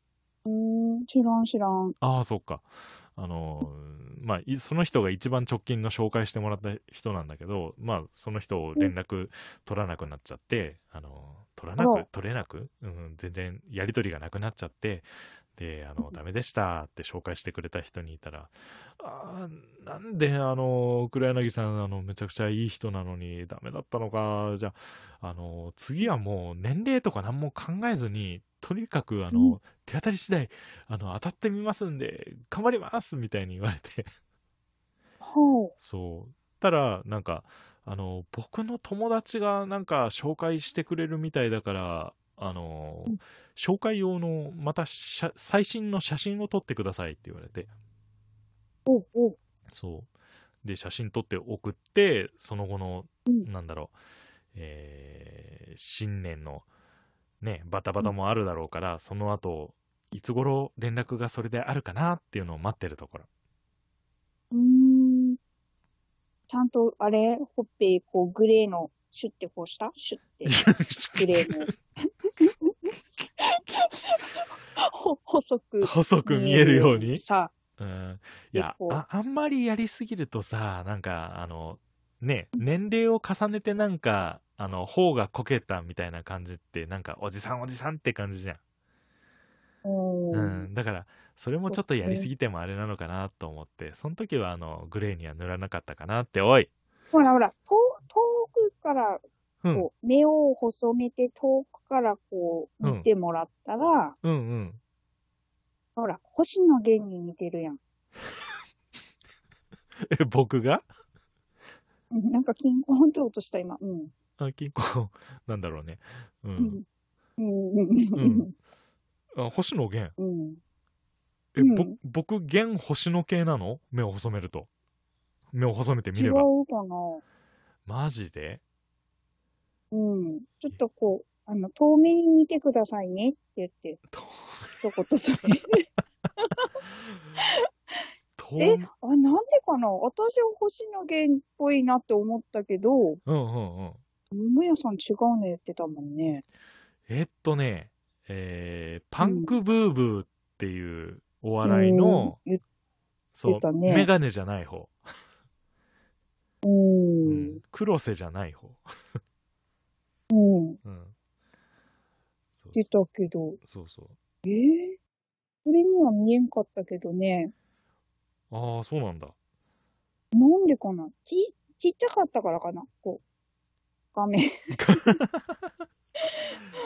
うーん、知らん知らん。ああ、そっか。あのーまあ、いその人が一番直近の紹介してもらった人なんだけど、まあ、その人を連絡取らなくなっちゃって、あのー取らあならく、取れなく、うん、全然やりとりがなくなっちゃって、で、あの、ダメでしたって紹介してくれた人にいたら、ああ、なんで、あのー、黒柳さん、あの、めちゃくちゃいい人なのにダメだったのか、じゃあ、あのー、次はもう年齢とか何も考えずに、とにかく、あのーう手当たり次第、あの、当たってみますんで、頑張りますみたいに言われて。 はそう。たら、なんか、あの、僕の友達がなんか紹介してくれるみたいだから、あのうん、紹介用の、また写最新の写真を撮ってくださいって言われて。おうおう。そう。で、写真撮って送って、その後の、うんなんだろう、えー新年の、ね、バタバタもあるだろうから、その後、いつ頃連絡がそれであるかなっていうのを待ってるところ。うーん。ちゃんと、あれ、ほっぺ、こう、グレーの、シュッてこうしたシュッて、グレーの。ほ、細く。 細く見えるように。さうん。いや結、構あ、あんまりやりすぎるとさ、なんか、あの、ね、年齢を重ねてなんか、あの、頬がこけたみたいな感じって、なんか、おじさんおじさんって感じじゃん。あ、う。うんん。だから、それもちょっとやりすぎてもあれなのかなと思って、その時は、あの、グレーには塗らなかったかなって、おいほらほら、遠、遠くから、うんこう、目を細めて遠くからこう、見てもらったら、うんうん。ほら、星野源に似てるやん。 え、僕が うんなんか、キンコーンって音した、今。うん。あ結構、なんだろうね。う。うんん。うん。うん。あ星野源。うん。え、うんぼ僕、源星野系なの目を細めると。目を細めてみ違れば。うかな。マジでうん。ちょっとこう、あの、透明に見てくださいねって言って、と一言それ。 とえあ、なんでかな私は星野源っぽいなって思ったけど、うんうんうん。桃屋さん違うの言ってたもんね。えっとね、えーパンクブーブーっていうお笑いの、うん言っそう言った、ねメガネじゃない方、う。うん黒瀬じゃない方。うん。うん。そう出たけど、そうそう。えー、これには見えんかったけどね。ああ、そうなんだ。なんでかなち、ちっちゃかったからかなこう、画 面。